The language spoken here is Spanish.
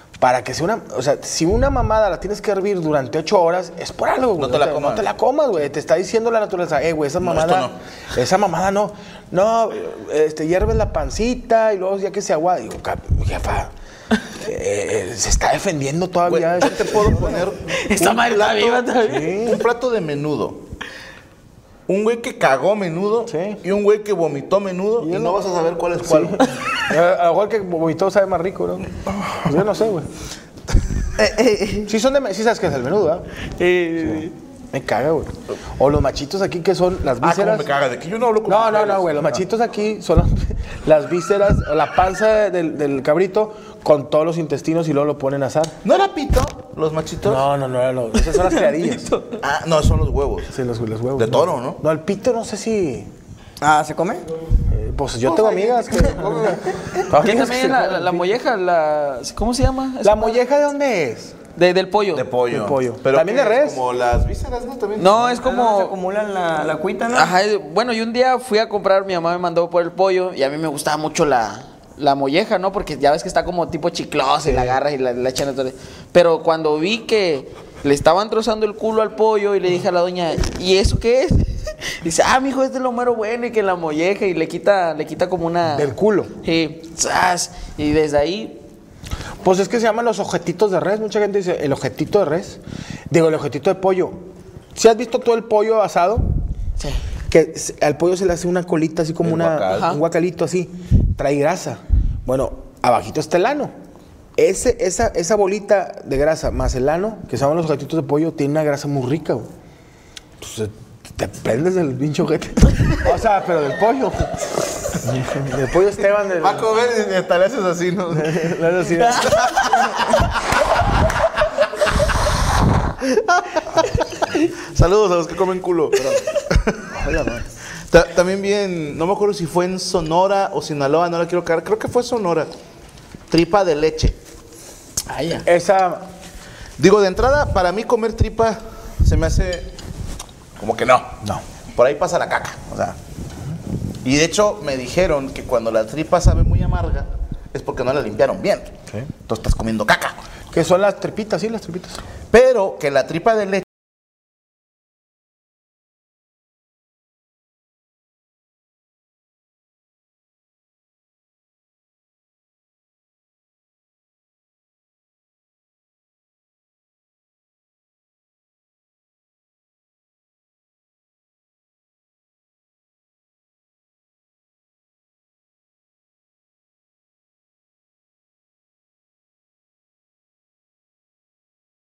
para que sea una, o sea, si una mamada la tienes que hervir durante ocho horas, es por algo, güey. te la comas. No te la comas, güey. Te está diciendo la naturaleza, eh, güey, esa No, mamada. esto Esa mamada no. No, este, hierves la pancita y luego ya que se agua. Digo, "Cap- jefa, eh, eh, se está defendiendo Güey, todavía. yo te puedo poner Esta un madre está viva todavía. Sí, un plato de menudo. Un güey que cagó menudo Sí. y un güey que vomitó menudo y, no vas a saber cuál es cuál. Eh, A lo mejor que vomitó sabe más rico, ¿no? Pues Yo no sé, güey. Sí, son de, me- sí sabes que es el menudo, ¿verdad? Me caga, güey. O los machitos aquí que son las Ah, como vísceras. me caga de que yo no hablo con No, no, no, mujeres. Ah. güey. Los machitos aquí son las, las vísceras, la panza del, del cabrito con todos los intestinos y luego lo ponen a asar. ¿No era pito los machitos? No, no, no, no. Esas son las criadillas. Ah, no, son los huevos. Sí, los, los huevos. De toro, ¿no? No, el pito no sé si. Ah, ¿se come? eh, Pues yo tengo amigas que. Que Amigas que se comen también la, la- la pito. molleja, la... ¿Cómo se llama? ¿La molleja de dónde es? De- del pollo. De pollo. De pollo. Pero También ¿qué de es? res. Como las vísceras, ¿no? También. No, Ah, es ¿Cómo se como... acumulan la, la cuita, no? Ajá, eh, bueno, y un día fui a comprar, mi mamá me mandó por el pollo y a mí me gustaba mucho la, la molleja, ¿no? Porque ya ves que está como tipo chiclosa y la agarras y la, la echan a todo. Pero cuando vi que le estaban trozando el culo al pollo y le dije a la doña, ¿y eso qué es? Dice, ah, mijo, este es lo mero bueno y que la molleja y le quita, le quita como una. Del culo. Sí. ¡zas! Y desde ahí. Pues es que se llaman los objetitos de res. Mucha gente dice el objetito de res. Digo, el objetito de pollo. Si has visto todo el pollo asado, Sí. que se- al pollo se le hace una colita así como El una, guacal. Ajá. un guacalito así, trae grasa. Bueno, abajito está el ano. Ese, esa, esa bolita de grasa más el ano, que se llaman los gatitos de pollo, tiene una grasa muy rica, güey. Entonces, te prendes del pinche ojete. o sea, pero del pollo. del pollo Esteban. Del, Va a comer y hasta le haces así, ¿no? le haces así. Saludos a los que comen culo. perdón. Ta- También bien, no me acuerdo si fue en Sonora o Sinaloa, no la quiero cagar. Creo que fue Sonora. Tripa de leche. Ah, ya. Esa, Digo, de entrada, para mí comer tripa se me hace como que no. no. Por ahí pasa la caca. O sea. Y de hecho me dijeron que cuando la tripa sabe muy amarga es porque no la limpiaron bien. Sí. Entonces estás comiendo caca. Que son las tripitas, sí, las tripitas. Pero que la tripa de leche